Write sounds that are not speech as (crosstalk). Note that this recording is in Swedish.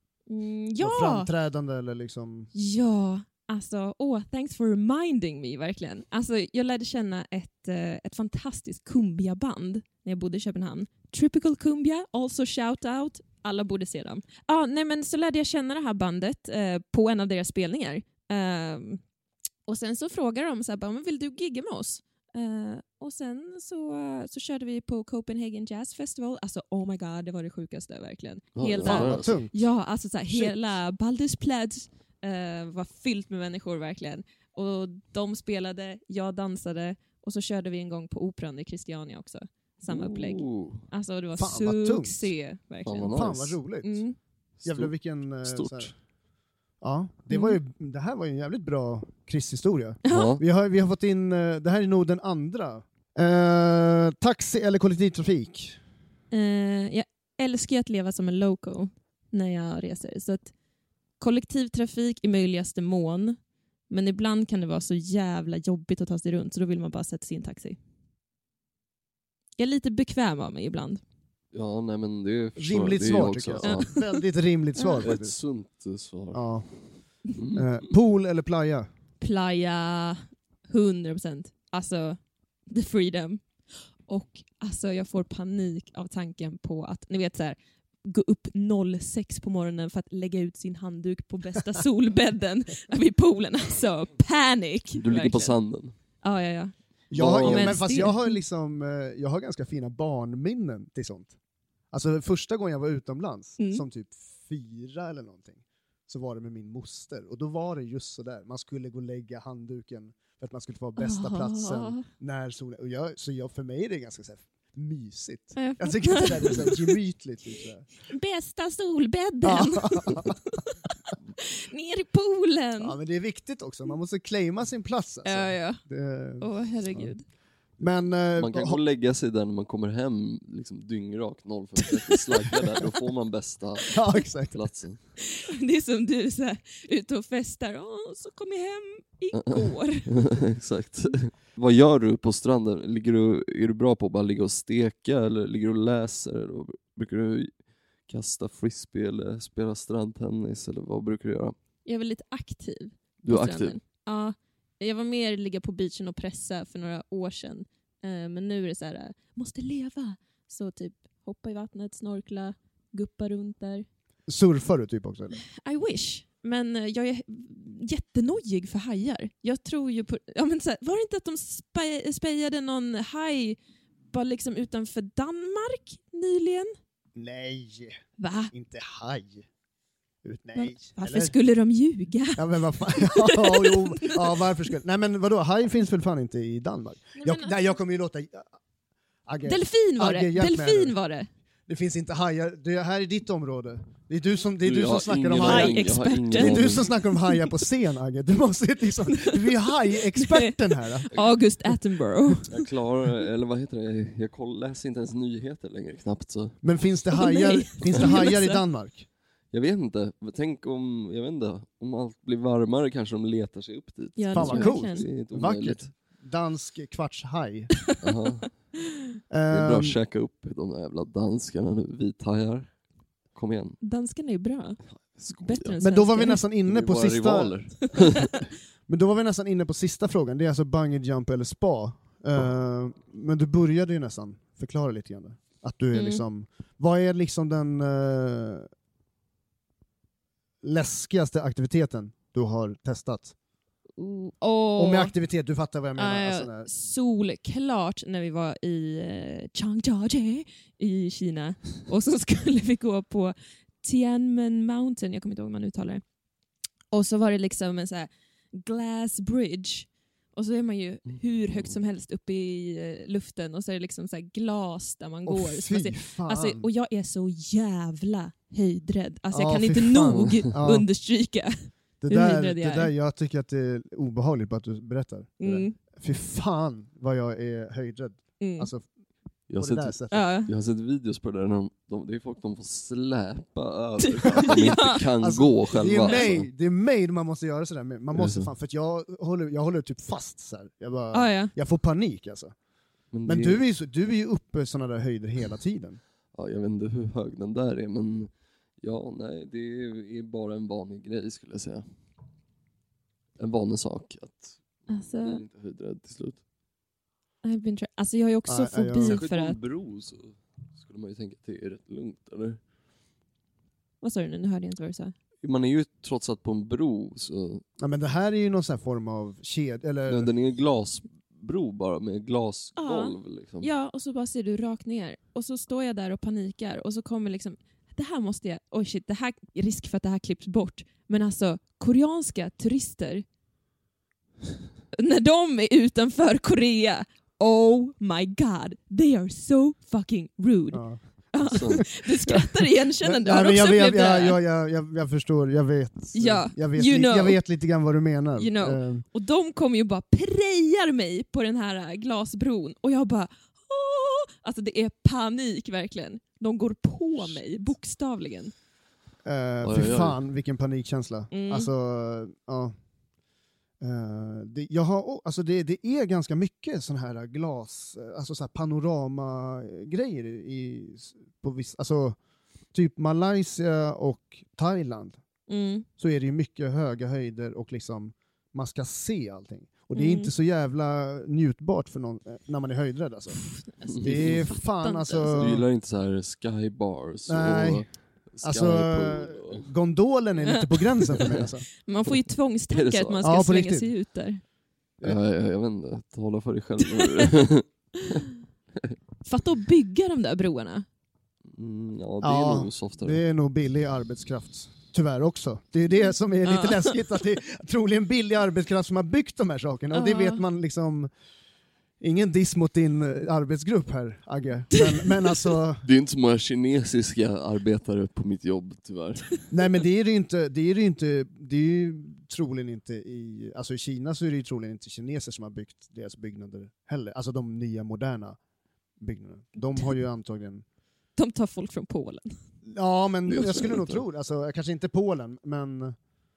Mm, något ja! framträdande eller liksom... Ja, alltså åh, thanks for reminding me verkligen. Alltså, jag lärde känna ett, eh, ett fantastiskt cumbia-band när jag bodde i Köpenhamn. Tropical Cumbia, also shout out. Alla borde se dem. Ja, nej men så lärde jag känna det här bandet eh, på en av deras spelningar. Ehm, och sen så frågade de så här, bara, men vill du gigga med oss? Eh, och sen så, så körde vi på Copenhagen Jazz Festival. Alltså oh my god, det var det sjukaste verkligen. Ja, det Helt var där. Fan vad tungt. Ja, alltså så här, Shit. hela Baldur's Pledge eh, var fyllt med människor verkligen. Och de spelade, jag dansade och så körde vi en gång på Operan i Christiania också. Samma upplägg. Oh, Alltså det var Fan, vad tungt. succé verkligen. Fan, vad Fan vad Nice. roligt. Mm. Jävlar stort. vilken... eh, Så här, stort. ja, det, var ju, Mm. det här var ju en jävligt bra Chris-historia. Ja. Vi har, vi har fått in, eh, det här är nog den andra. Eh, taxi eller kollektivtrafik? (laughs) Eh, jag älskar ju att leva som en loco när jag reser. Så att kollektivtrafik i möjligaste mån. Men ibland kan det vara så jävla jobbigt att ta sig runt så då vill man bara sätta sig i en taxi. Jag är lite bekväm av mig ibland. ja, nej men det förstår jag. Rimligt det är svar också, tycker jag. Ja. Väldigt rimligt (laughs) svar Ett faktiskt. sunt eh, svar. Ja. Mm. Eh, pool eller playa? Playa, 100%. Alltså, the freedom. Och alltså jag får panik av tanken på att, ni vet så här, gå upp 06 på morgonen för att lägga ut sin handduk (laughs) på bästa solbädden vid poolen. Alltså, panic! Du ligger på verkligen. sanden. Ja, ja, ja. Jag har, Ja. ja, men Men fast det- jag har, liksom, eh, jag har ganska fina barnminnen till sånt. Alltså första gången jag var utomlands, Mm. som typ fyra eller någonting, så var det med min moster. Och då var det just sådär, man skulle gå och lägga handduken för att man skulle få bästa platsen Ah, när solen... Och jag, så jag, för mig är det ganska så här, mysigt. jag Jag tycker att det fattar. där är så här gemytligt. Typ, så här. (laughs) Bästa solbädden! Ja. (laughs) Ner i poolen! ja, men det är viktigt också, man måste claima sin plats. Alltså. Mm. Ja, Oh. ja. Det... Åh, herregud. Men... eh, Man kan ha- gå och lägga sig där när man kommer hem, liksom dyngrak 05.30, slagga där, då får man bästa (laughs) Ja, (laughs) exakt. platsen. (laughs) Det är som du så här, ute och festar. Åh, så kom jag (laughs) hem igår. Exakt. Vad gör du på stranden? Ligger du, är du bra på att bara ligga och steka eller ligger du och läser? Eller vad- brukar du kasta frisbee eller spela strandtennis eller vad brukar du göra? Jag är väldigt aktiv. Du på är aktiv. stranden. Ja, Jag var mer ligga på beachen och pressa för några år sedan. Eh, men nu är det så här, måste leva. Så typ hoppa i vattnet, snorkla, guppa runt där. Surfar du typ också? Eller? I wish. Men eh, jag är jättenojig för hajar. Jag tror ju på... Ja, men så här, var det inte att de spe, spejade någon haj bara liksom utanför Danmark nyligen? Nej, Va? inte haj. Ut, Men Varför skulle de ljuga? Ja, men vad fan, (laughs) ja, jo, ja, varför skulle... Nej men vadå, haj finns väl fan inte i Danmark? Jag, nej, jag kommer ju låta... Agge, Delfin var Agge, det! hjälp mig Delfin nu. var det! det finns inte hajar, det här är ditt område. Det är du som, det är du jag som har snackar ingen om aning, hajar. jag har Hajexperten. ingen Det är aning. du som snackar om hajar på scen Agge, du måste liksom... Du är hajexperten här. August Attenborough. Jag klarar, eller vad heter det, jag koll, läser inte ens nyheter längre knappt så. Men finns det Åh, hajar, nej. Alltså, finns det hajar i Ledsen. Danmark? Jag vet inte, men tänk om, jag vet inte, om allt blir varmare kanske de letar sig upp dit. Ja, det Fan, vad tror jag coolt. Det verkligen. är inte Vackert. omöjligt. Dansk kvartshaj. Jaha. Det är bra Ehm, att käka upp de där jävla danskarna nu, vithajar. Kom igen. Danskarna är bra. Skoja. Bättre än men då var vi svenskar. nästan De är inne på våra sista... rivaler. Men då var vi nästan inne på sista frågan, det är alltså bungee jump eller spa. Eh, men du började ju nästan förklara lite grann. där. Att du är Mm. liksom, vad är liksom den eh, läskigaste aktiviteten du har testat? Åh. Och med aktivitet, du fattar vad jag menar. Ja, ja, alltså, när- solklart när vi var i eh, Changjiajie i Kina och så (laughs) skulle vi gå på Tianmen Mountain, jag kommer inte ihåg hur man uttalar det. Och så var det liksom en så här glass bridge och så är man ju Mm. hur högt som helst uppe i eh, luften och så är det liksom så här glas där man Åh, går. Så man fy ser, fan. alltså, och jag är så jävla höjdrädd. Alltså, Ja, jag kan fy inte fan. nog Ja. understryka. det hur där, det vidrig jag är. där, jag tycker att det är obehagligt bara att du berättar. det där. Mm, Fy fan vad jag är höjdrädd. mm. Alltså, Jag har, på det där sett, sättet. ja. jag har sett videos på det där, när de, de, det är folk de får (laughs) släpa över för att de inte kan Alltså, gå Det själva. är, mig, alltså. Mm. det är mig man måste göra sådär med. Man Är det måste så? fan, för att jag håller, jag håller typ fast så här. Jag, bara, Ja, ja. jag får panik alltså. Men det- du är, ju så- du är ju uppe i sådana där höjder hela tiden. ja, jag vet inte hur hög den där är, men ja, nej, det är bara en vanlig grej skulle jag säga. En vanlig sak, att man blir Alltså, inte höjdrädd till slut. I've been try- alltså jag har ju också Ja, ja, ja. fobi Särskilt för på att en bro så skulle man ju tänka att det är rätt lugnt, eller? Vad sa du nu? Nu hörde jag inte vad du Mm. sa. Man är ju trots allt på en bro, så Ja, men det här är ju någon sån här form av kedja, eller... Nej, den är en glasbro bara med glasgolv liksom. Ja, och så bara ser du rakt ner. Och så står jag där och panikar och så kommer liksom, det här måste jag, oj shit, det här, risk för att det här klipps bort. Men alltså, koreanska turister, när de är utanför Korea, oh my god, they are so fucking rude. Ja. Så, Du (laughs) skrattar igenkännande, har men du jag, också vet, upplevt det? jag, här? jag, jag, jag, jag förstår, jag vet. (laughs) Ja, jag, vet you li- jag know. vet lite grann vad du menar. You know. Eh, Och de kommer ju bara prejar mig på den här äh, glasbron och jag bara Åh! Alltså det är panik verkligen. De går på mig, bokstavligen. eh, Oj, fy oj, oj. fan vilken panikkänsla. Mm. Alltså, ja. Eh, det, jag har, oh, alltså det, det är ganska mycket sån här glas, eh, alltså så här panoramagrejer i, på viss, alltså typ Malaysia och Thailand. Mm. så är det ju mycket höga höjder och liksom man ska se allting. Och det är Mm. inte så jävla njutbart för någon eh, när man är höjdrädd alltså. Alltså, Det är fattar fan inte, alltså... alltså. du gillar inte så här skybars Nej. och Alltså, skypool och... gondolen är lite på gränsen för mig alltså. Man får ju Är det tvångstankar så? att man ska Ja, på slänga riktigt. sig ut där. Ja, ja, jag vet inte, tala för dig själv. (laughs) Fatta att bygga de där broarna. mm, ja, det är Ja, nog softare. Det är nog billig arbetskraft. Tyvärr också. Det är det som är lite Ja. läskigt, att det (laughs) är troligen billig arbetskraft som har byggt de här sakerna. Och det Ja. vet man liksom... Ingen diss mot din eh, arbetsgrupp här, Agge. Men, (laughs) men alltså... Det är inte så många kinesiska arbetare på mitt jobb tyvärr. Nej men det är det ju inte, det är det ju inte, det är ju troligen inte i, alltså i Kina så är det ju troligen inte kineser som har byggt deras byggnader heller, alltså de nya moderna byggnaderna. De har (laughs) ju antagligen, De tar folk från Polen. ja men Det tror jag skulle jag nog inte. tro det, alltså kanske inte Polen, men